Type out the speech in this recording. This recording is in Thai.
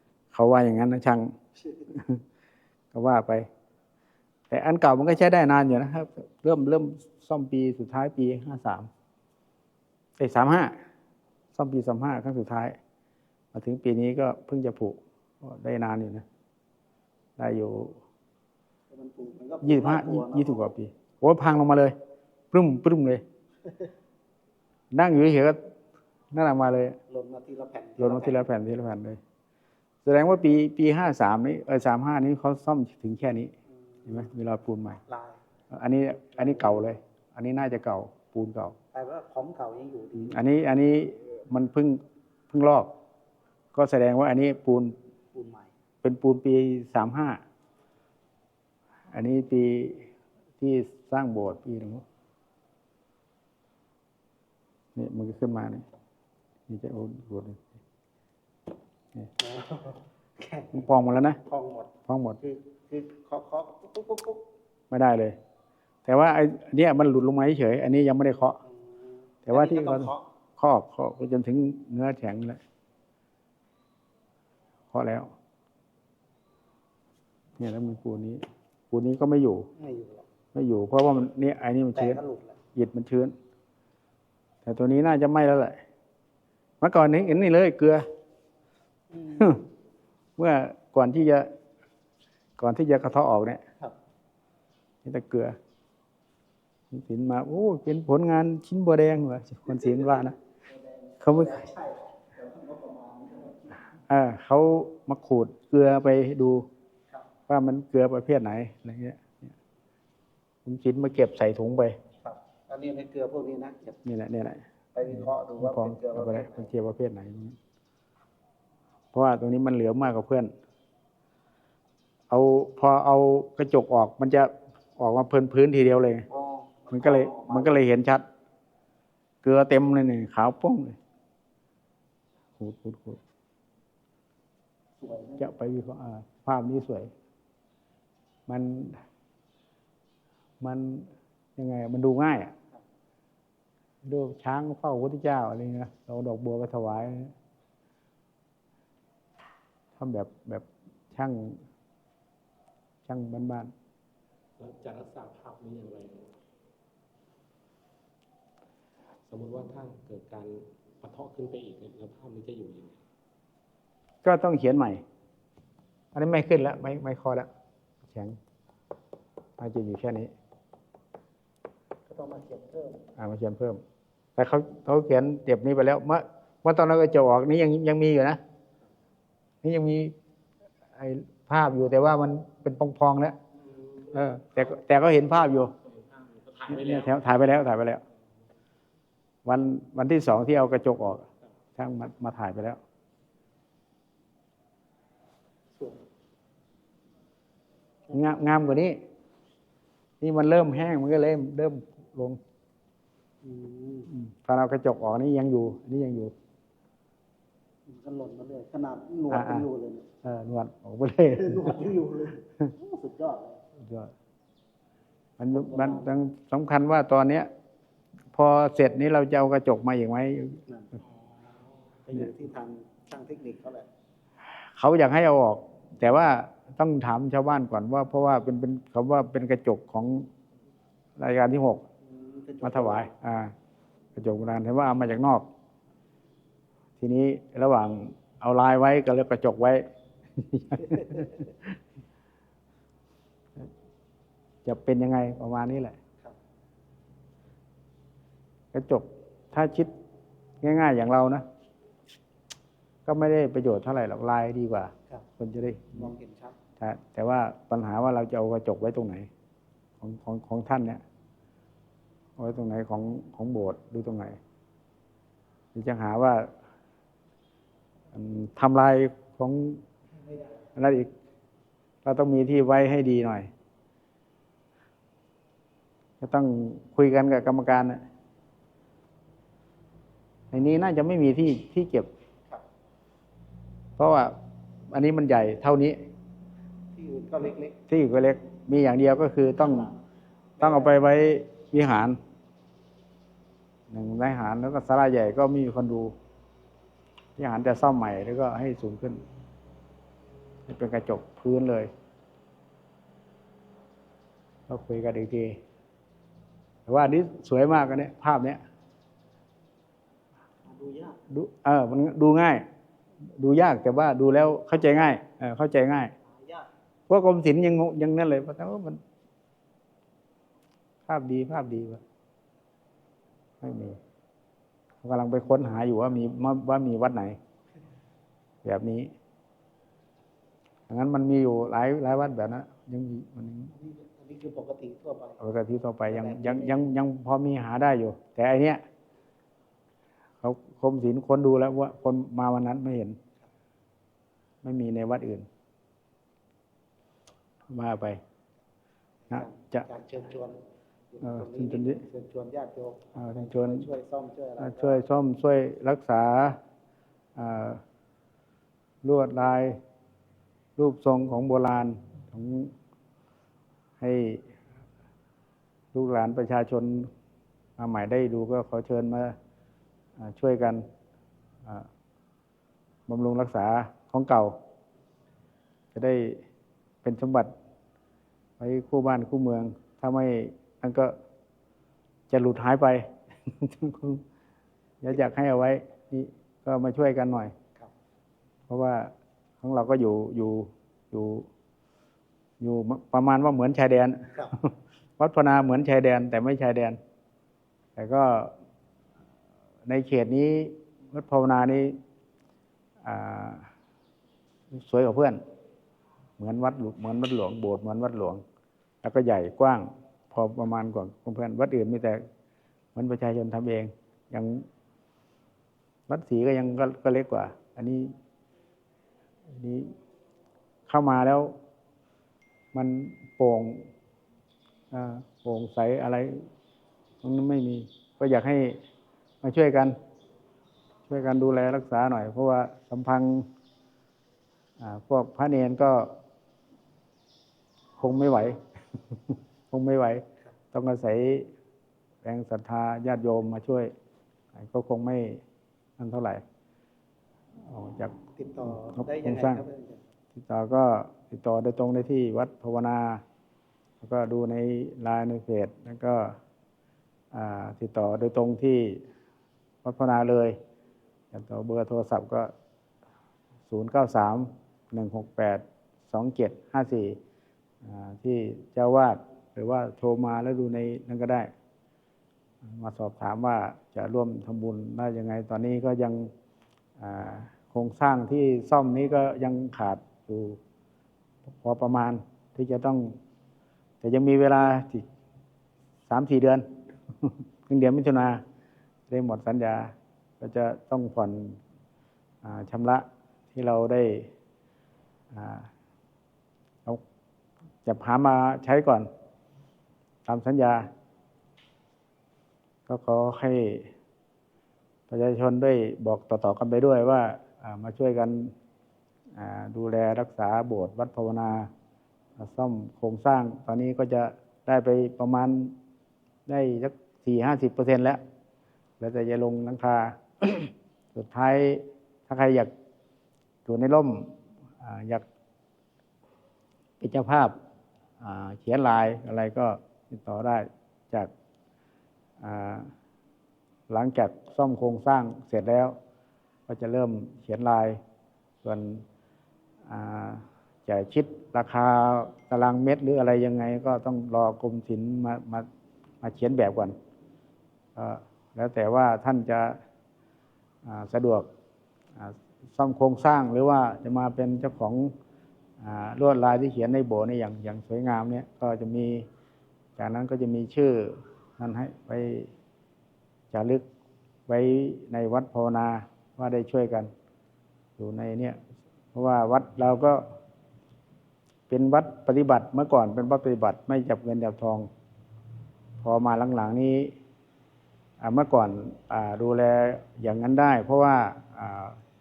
เขาว่าอย่างนั้นนะช่างก็ว่าไป แต่อันเก่ามันก็ใช้ได้นานอยู่นะครับ เริ่มเริ่มซ่อมปีสุดท้ายปีห้าสามเอ้สามห้าซ่อมปีสามห้าครั้งสุดท้าย มาถึงปีนี้ก็เพิ่งจะผูกก็ได้นานอยู่นะ ได้อยู่แต่มันปูนมันก็ยี่สิบห้าน่ลัวเนอะยี่สิบกว่าปีโอ้ยพังลงมาเลยปรึ้มปรึ้มเลย นั่งอยู่เฉยๆก็นั่นออกมาเลยหล่นมาทีละแผ่นโยนมาทีละแผ่นทีละแผ่นเลย แสดงว่าปีปีห้าสามนี้เออสามห้านี้เขาซ่อมถึงแค่นี้อืมเห็นไหมเวลาปูนใหม่ลายอันนี้อันนี้เก่าเลย อันนี้น่าจะเก่าปูนเก่าแต่ว่าของเก่ายังอยู่ดีอันนี้อันนี้มันเพิ่งเพิ่งลอก ก็แสดงว่าอันนี้ปูนปูนใหม่ เป็นปูนปีสามห้าอันนี้ปีที่สร้างโบสถ์ปีหนึ่งนี่มันก็ขึ้นมาเนี่ยนี่จะโอนโบสถ์นี่แข็งมันพองหมดแล้วนะพองหมดพองหมดคือคือเคาะเคาะปุ๊บปุ๊บปุ๊บปุ๊บไม่ได้เลย แต่ว่าไอ้เนี้ยมันหลุดลงมาเฉยๆอันนี้ยังไม่ได้เคาะอืมแต่ว่าที่อันนี้ก็ต้องเคาะเคาะเคาะไปจนถึงเนื้อแข็งแล้วเคาะแล้ว เนี่ยแล้วมีปูนนี้ปูนนี้ก็ไม่อยู่ ไม่อยู่หรอกไม่อยู่ เพราะว่ามันเนี่ยไอ้นี่มันแต่ชื้นก็หลุดแหละอิฐมันชื้น แต่ตัวนี้น่าจะไหม้แล้วแหละเมื่อก่อนนี้เห็นนี่เลยเกลือ อืม เมื่อก่อนที่จะ ก่อนที่จะกระเทาะออกเนี่ยครับ นี่แต่เกลือคุณศิลป์มา โอ้เป็นผลงานชิ้นบัวแดงเหรอคนศิลป์ว่านะเขาไม่ใช่แต่ว่างบประมาณมันก็ไม่เออเขามาขูดเกลือไปดูครับ ว่ามันเกลือประเภทไหนอะไรเงี้ยคุณศิลป์มาเก็บใส่ถุงไปครับอันนี้ในเกลือพวกนี้นะเก็บนี่แหละนี่แหละไปวิเคราะห์ดูว่าพร้อเป็มนเกลือปเอาระไปเภเลยทไหนเป็นเกลือประเภทไหน เพราะว่าตรงนี้มันเหลือมากกว่าเพื่อน เอาพอเอากระจกออกมันจะออกมาพื้นพื้นทีเดียวเลยอ๋อมันก็เลย มันก็เลยเห็นชัด เกลือเต็มเลยนี่ขาวป้องเลยขูดขูดขูดสวยนะจะไปวิเคราะห์อ่าภาพนี้สวย มันมันยังไง มันดูง่ายอะดูช้างเฝ้าพระพุทธเจ้าอะไรเงี้ยเราดอกบัวไปถวายทำแบบแบบช่าง ช่างบ้านเราจะรักษาภาพนี้อย่างไรสมมติว่าถ้าเกิดการปะเทาะขึ้นไปอีกเนี่ยแล้วภาพนี้จะอยู่ยังไงๆก็ต้องเขียนใหม่ อันนี้ไม่ขึ้นแล้ว ไม่ไม่คอแล้วแข็งอาจจะอยู่แค่นี้ก็ต้องมาเก็บเพิ่มอ่ามาเขียนเพิ่ม แต่เขาเขาเขียนเก็บนี้ไปแล้วเมื่อเมื่อตอนเราก็จะออกนี่ยังยังมีอยู่นะนี่ยังมีไอ้ภาพอยู่แต่ว่ามันเป็นพองๆแล้วเออ แต่ก็แต่ก็เห็นภาพอยู่ถ่ายไปเนี่แล้ยวแถวถ่ายไปแล้วถ่ายไปแล้ว วันวันที่สองที่เอากระจกออกช่างมามาถ่ายไปแล้ว สวย งามงามกว่านี้ นี่มันเริ่มแห้งมันก็เริ่มเริ่มลงอืมอืมตอนเอากระจกออกนี่ยังอยู่อันนี่ยังอยู่มันก็หล่นมาเลยขนาดหนวดอ่ายังอ่าอยู่เลยเนี่ยเออหนวดออกไปเลยหนวดยังอยู่เลยโอ้สุดยอดเลยสุดยอดมันมันมันสำคัญว่าตอนเนี้ย พอเสร็จนี้เราจะเอากระจกมาอีกไหมนั่นไปอยู่ที่ทางช่างเทคนิคเขาแหละเขาอยากให้เอาออก แต่ว่า ต้องถามชาวบ้านก่อนว่า เพราะว่าเป็นเป็นเขาว่าเป็นกระจกของรายการที่หกอืกระจกมาถวาย อ่า กระจกโบราณแต่ว่าเอามาจากนอก ทีนี้ระหว่างเอาลายไว้กับเลือกกระจกไว้ จะเป็นยังไงประมาณนี้แหละครับกระจกถ้าชิดง่าย ๆ อย่างเรานะ ก็ไม่ได้ประโยชน์เท่าไหร่หรอกลายดีกว่า ครับ คนจะได้มองเห็นชัดแต่แต่ว่าปัญหาว่าเราจะเอากระจกไว้ตรงไหน ของของของท่านเนี่ยเอาไว้ตรงไหนของของโบสถ์หรือตรงไหนหรือจะหาว่าอืมทำลายของอะไรอีก เราต้องมีที่ไว้ให้ดีหน่อย ก็ต้องคุยกันกับกรรมการนะในนี้น่าจะไม่มีที่ที่เก็บครับ เพราะว่าอันนี้มันใหญ่เท่านี้ ที่อื่นก็เล็กที่อื่นก็เล็ก มีอย่างเดียวก็คือต้องต้องเอาไปไว้วิหารหนึ่งวิหารแล้วก็ศาลาใหญ่ก็ไมมีคนดูวิหารแต่ซ่อมใหม่แล้วก็ให้สูงขึ้นให้เป็นกระจกพื้นเลยก็คุยกันอีกทีแต่ว่าอันนี้สวยมากอันเนี้ยภาพเนี้ยๆหาดูยาก ดูเออมันดูง่าย ดูยากแต่ว่าดูแล้วเข้าใจง่ายเออเข้าใจง่ายหายากเพราะกรมศิลป์ยังงงยังนั่นเลยเพราะว่ามัน ภาพดีภาพดีวะไม่มีกำลังไปค้นหาอยู่ว่ามีว่ามีวัดไหน แบบนี้ดังนั้นมันมีอยู่หลายหลายวัดแบบนั้นยังมีมันอันนี้อันนี้คือปกติทั่วไปปกติต่อไปยังยังยังยังพอมีหาได้อยู่ แต่อันเนี้ยเขา คมศิลป์คนดูแล้วว่า คนมาวันนั้นไม่เห็น ไม่มีในวัดอื่น ว่าไปนะจะการเชิญชวนเออตรงนี้เชิญชวนดิเชิญชวนญาติโยมเอ่อชวนช่วยซ่อมช่วยอะไรอ่าช่วยซ่อมช่วยรักษาอ่าลวดลาย รูปทรงของโบราณของให้ลูกหลานประชาชนมาใหม่ได้ดูก็ขอเชิญมาอ่า ช่วยกันอ่าบำรุงรักษาของเก่า จะได้เป็นสมบัติไว้คู่บ้านคู่เมือง ถ้าไม่นั่นก็จะหลุดหายไปอยากให้เอาไว้ นี่ก็มาช่วยกันหน่อยครับเพราะว่าของเราก็อยู่อยู่อยู่อยู่ประมาณว่าเหมือนชายแดนครับวัดพนาเหมือนชายแดน แต่ไม่ชายแดน แต่ก็ ในเขตนี้วัดภาวนานี้อ่สวยกว่าเพื่อน เหมือนวัดเหมือนวัดหลวงโบสถ์เหมือนวัดหลวง แล้วก็ใหญ่กว้าง พอประมาณกว่าเพื่อนวัดอื่นมีแต่เหมือนประชาชนทำเองยังวัดศรีก็ยังก็ก็เล็กกว่า อันนี้อันนี้เข้ามาแล้ว มันโปร่งโปร่งใสอะไรตรงนั้นไม่มี ก็อยากให้ มาช่วยกัน ช่วยกันดูแลรักษาหน่อย เพราะว่าลำพังอ่าพวกพระเนนก็ คงไม่ไหว คงไม่ไหว ต้องอาศัยแรงศรัทธาญาติโยมมาช่วย ก็คงไม่นั่นเท่าไหร่ออกจากติดต่อครับได้ยังไงโครงสร้างครับอาจารย์ติดต่อก็ติดต่อโดยตรงได้ที่วัดภาวนา แล้วก็ดูในไลน์ในเพจแล้วก็อ่าติดต่อโดยตรงที่ วัดภาวนาเลยติดต่อเบอร์โทรศัพท์ก็ 0 9 3 1 6 8 2 7 5 4 ที่เจ้าวาดหรือว่าโทรมาแล้วดูในนั้นก็ได้ มาสอบถามว่าจะร่วมทำบุญได้ยังไง ตอนนี้ก็ยังโครงสร้างที่ซ่อมนี้ก็ยังขาดอยู่พอประมาณที่จะต้อง แต่ยังมีเวลาสามสี่เดือนถึงเดือนมิถุนา ได้หมดสัญญา ก็จะต้องผ่อนอชำระที่เราได้เราจะหามาใช้ก่อน ตามสัญญา ก็ขอให้ประชาชนด้วยบอกต่อๆกันไปด้วยว่าามาช่วยกันดูแลรักษาโบสถ์วัดภาวนา ซ่อมโครงสร้าง ตอนนี้ก็จะได้ไปประมาณได้สักสี่ห้าสิบเปอร์เซ็นแล้ว แล้วแต่จะลงหลังคา สุดท้ายถ้าใครอยากอยู่ในร่มอยากเป็นเจ้าภาพเขียนลายอะไรก็ติดต่อได้จากหลังจากซ่อมโครงสร้างเสร็จแล้ว ก็จะเริ่มเขียนลาย ส่วนอ่าจะคิดราคาตารางเมตรหรืออะไรยังไง ก็ต้องรอกรมศิลป์มามามาเขียนแบบก่อน แล้วแต่ว่าท่านจะสะดวกอ่าซ่อมโครงสร้างหรือว่าจะมาเป็นเจ้าของอลวดลายที่เขียนในโบสถ์นี่อย่างอย่างสวยงามเนี่ยก็จะมีจากนั้นก็จะมีชื่อนั้นให้ไว้จารึกไว้ในวัดภาวนาว่าได้ช่วยกัน อยู่ในเนี่ยเพราะว่าวัดเราก็เป็นวัดปฏิบัติเมื่อก่อนเป็นวัดปฏิบัติไม่จับเงินจับทอง พอมาหลังๆนี้ เมื่อก่อนอดูแลอย่างนั้นได้ เพราะว่า